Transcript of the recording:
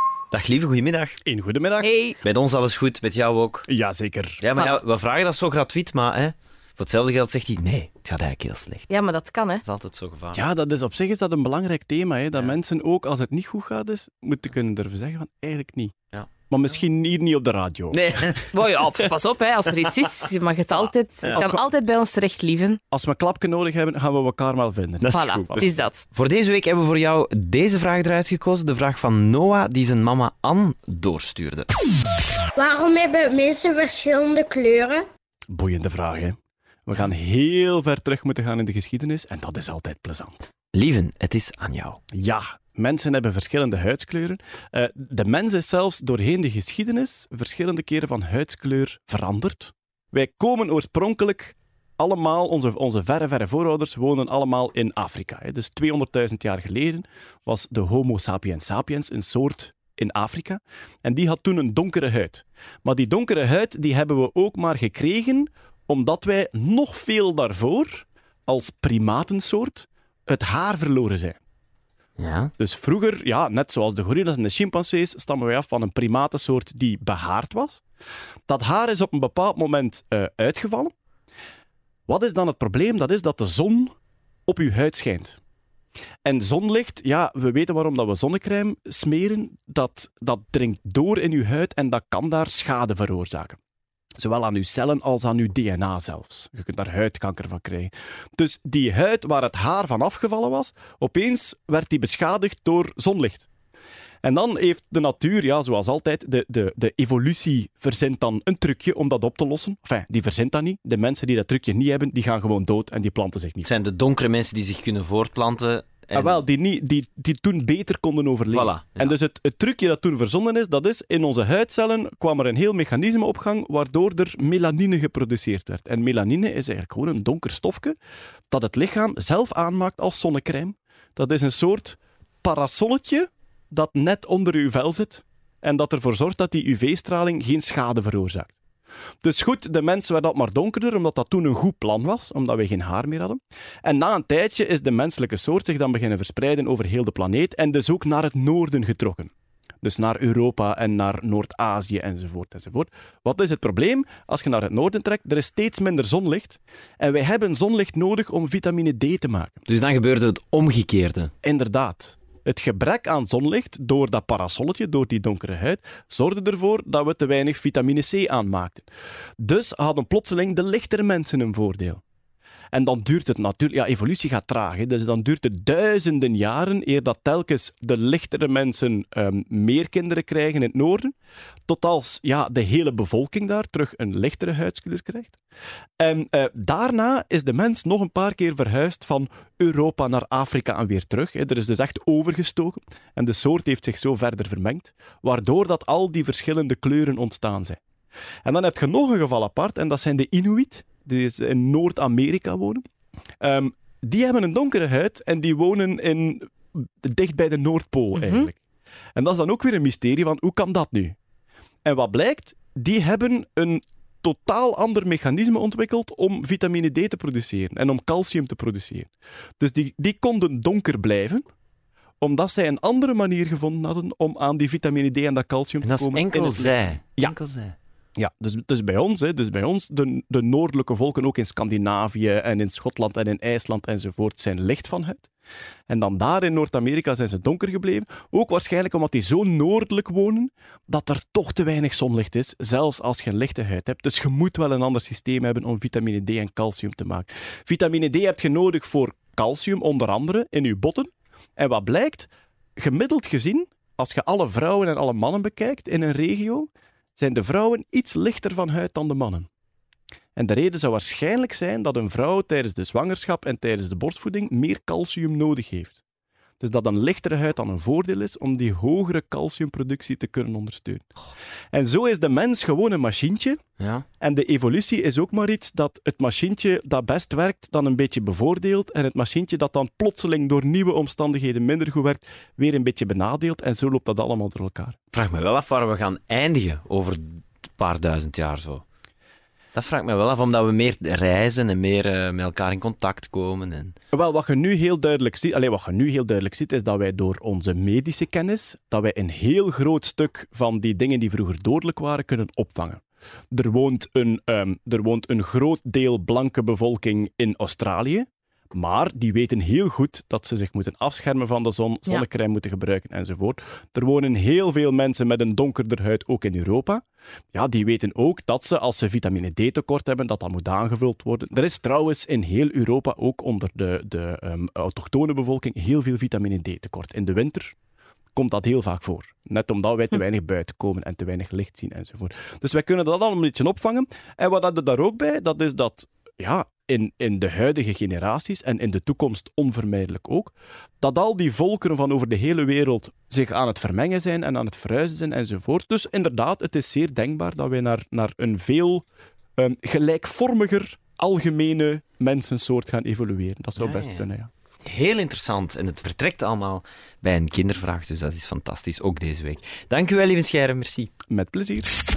Dag lieve, goedemiddag. Een goedemiddag. Hey. Met ons alles goed, met jou ook. Jazeker. Ja, maar ja, we vragen dat zo gratuit, maar hè, voor hetzelfde geld zegt hij nee, het gaat eigenlijk heel slecht. Ja, maar dat kan, hè. Dat is altijd zo gevaarlijk. Ja, dat is op zich is dat een belangrijk thema. Hè, dat Ja. mensen ook, als het niet goed gaat, is, moeten kunnen durven zeggen van eigenlijk niet. Ja. Maar misschien hier niet op de radio. Nee, Wow, ja, pas op, hè, als er iets is, je mag het altijd, je kan we- altijd bij ons terecht lieven. Als we een klapje nodig hebben, gaan we elkaar wel vinden. Dat is Voilà, goed. is dat. voor deze week hebben we voor jou deze vraag eruit gekozen. De vraag van Noah, die zijn mama Anne doorstuurde. Waarom hebben mensen verschillende kleuren? Boeiende vraag, hè. We gaan heel ver terug moeten gaan in de geschiedenis en dat is altijd plezant. Lieven, het is aan jou. Ja, mensen hebben verschillende huidskleuren. Eh, de mens is zelfs doorheen de geschiedenis verschillende keren van huidskleur veranderd. Wij komen oorspronkelijk allemaal, onze, onze verre, verre voorouders wonen allemaal in Afrika. Hè. Dus 200.000 jaar geleden was de Homo sapiens sapiens een soort in Afrika. En die had toen een donkere huid. Maar die donkere huid die hebben we ook maar gekregen omdat wij nog veel daarvoor, als primatensoort, het haar verloren zijn. Ja? Dus vroeger, ja, net zoals de gorillas en de chimpansees, stammen wij af van een primatensoort die behaard was. Dat haar is op een bepaald moment eh, uitgevallen. Wat is dan het probleem? Dat is dat de zon op uw huid schijnt. En zonlicht, ja, we weten waarom dat we zonnecrème smeren. Dat, dat dringt door in uw huid en dat kan daar schade veroorzaken. Zowel aan uw cellen als aan uw DNA zelfs. Je kunt daar huidkanker van krijgen. Dus die huid waar het haar van afgevallen was, opeens werd die beschadigd door zonlicht. En dan heeft de natuur, ja, zoals altijd, de, de, de evolutie verzint dan een trucje om dat op te lossen. Enfin, die verzint dat niet. De mensen die dat trucje niet hebben, die gaan gewoon dood en die planten zich niet. Het zijn de donkere mensen die zich kunnen voortplanten. En... Ah, wel, die, niet, die, die toen beter konden overleven. Voilà, ja. En dus het, het trucje dat toen verzonnen is, dat is in onze huidcellen kwam er een heel mechanisme op gang waardoor er melanine geproduceerd werd. En melanine is eigenlijk gewoon een donker stofje dat het lichaam zelf aanmaakt als zonnecrème. Dat is een soort parasolletje dat net onder uw vel zit en dat ervoor zorgt dat die UV-straling geen schade veroorzaakt. Dus goed, de mensen werden dat maar donkerder, omdat dat toen een goed plan was, omdat we geen haar meer hadden. En na een tijdje is de menselijke soort zich dan beginnen verspreiden over heel de planeet en dus ook naar het noorden getrokken. Dus naar Europa en naar Noord-Azië enzovoort enzovoort. Wat is het probleem? Als je naar het noorden trekt, er is steeds minder zonlicht. En wij hebben zonlicht nodig om vitamine D te maken. Dus dan gebeurde het omgekeerde. Inderdaad. Het gebrek aan zonlicht door dat parasolletje, door die donkere huid, zorgde ervoor dat we te weinig vitamine C aanmaakten. Dus hadden plotseling de lichtere mensen een voordeel. En dan duurt het natuurlijk... Ja, evolutie gaat traag. Hè, dus dan duurt het duizenden jaren eer dat telkens de lichtere mensen ehm, meer kinderen krijgen in het noorden, tot als ja, de hele bevolking daar terug een lichtere huidskleur krijgt. En eh, daarna is de mens nog een paar keer verhuisd van Europa naar Afrika en weer terug. hè. Er is dus echt overgestoken. En de soort heeft zich zo verder vermengd, waardoor dat al die verschillende kleuren ontstaan zijn. En dan heb je nog een geval apart, en dat zijn de Inuit, die is in Noord-Amerika wonen. Ehm, die hebben een donkere huid en die wonen in, dicht bij de Noordpool eigenlijk. En dat is dan ook weer een mysterie van hoe kan dat nu? En wat blijkt, die hebben een totaal ander mechanisme ontwikkeld om vitamine D te produceren en om calcium te produceren. Dus die, die konden donker blijven, omdat zij een andere manier gevonden hadden om aan die vitamine D en dat calcium En te dat is komen. enkel zij. Ja. Enkel zij. Ja, dus, dus bij ons, hè, dus bij ons de, de noordelijke volken, ook in Scandinavië en in Schotland en in IJsland enzovoort, zijn licht van huid. En dan daar in Noord-Amerika zijn ze donker gebleven. Ook waarschijnlijk omdat die zo noordelijk wonen, dat er toch te weinig zonlicht is, zelfs als je een lichte huid hebt. Dus je moet wel een ander systeem hebben om vitamine D en calcium te maken. Vitamine D heb je nodig voor calcium, onder andere, in je botten. En wat blijkt, gemiddeld gezien, als je alle vrouwen en alle mannen bekijkt in een regio, zijn de vrouwen iets lichter van huid dan de mannen. En de reden zou waarschijnlijk zijn dat een vrouw tijdens de zwangerschap en tijdens de borstvoeding meer calcium nodig heeft. Dus dat een lichtere huid dan een voordeel is om die hogere calciumproductie te kunnen ondersteunen. En zo is de mens gewoon een machientje. Ja. En de evolutie is ook maar iets dat het machientje dat best werkt, dan een beetje bevoordeelt. En het machientje dat dan plotseling door nieuwe omstandigheden minder goed werkt, weer een beetje benadeelt. En zo loopt dat allemaal door elkaar. Vraag me wel af waar we gaan eindigen over een paar duizend jaar zo. Dat vraagt me wel af, omdat we meer reizen en meer eh, met elkaar in contact komen. En... Wel, wat je nu heel duidelijk ziet, alleen wat je nu heel duidelijk ziet, is dat wij door onze medische kennis, dat wij een heel groot stuk van die dingen die vroeger dodelijk waren, kunnen opvangen. Er woont een, ehm, er woont een groot deel blanke bevolking in Australië. Maar die weten heel goed dat ze zich moeten afschermen van de zon, zonnecrème moeten gebruiken enzovoort. Er wonen heel veel mensen met een donkerder huid ook in Europa. Ja, die weten ook dat ze, als ze vitamine D tekort hebben, dat dat moet aangevuld worden. Er is trouwens in heel Europa, ook onder de, de um, autochtone bevolking, heel veel vitamine D tekort. In de winter komt dat heel vaak voor. Net omdat wij te hm. weinig buiten komen en te weinig licht zien enzovoort. Dus wij kunnen dat allemaal een beetje opvangen. En wat hadden daar ook bij, dat is dat ja, in, in de huidige generaties en in de toekomst onvermijdelijk ook, dat al die volkeren van over de hele wereld zich aan het vermengen zijn en aan het verhuizen zijn enzovoort. Dus inderdaad, het is zeer denkbaar dat wij naar, naar een veel um, gelijkvormiger algemene mensensoort gaan evolueren. Dat zou best kunnen, ja. Heel interessant. En het vertrekt allemaal bij een kindervraag, dus dat is fantastisch, ook deze week. Dank u wel, lieve Scheire, merci. Met plezier.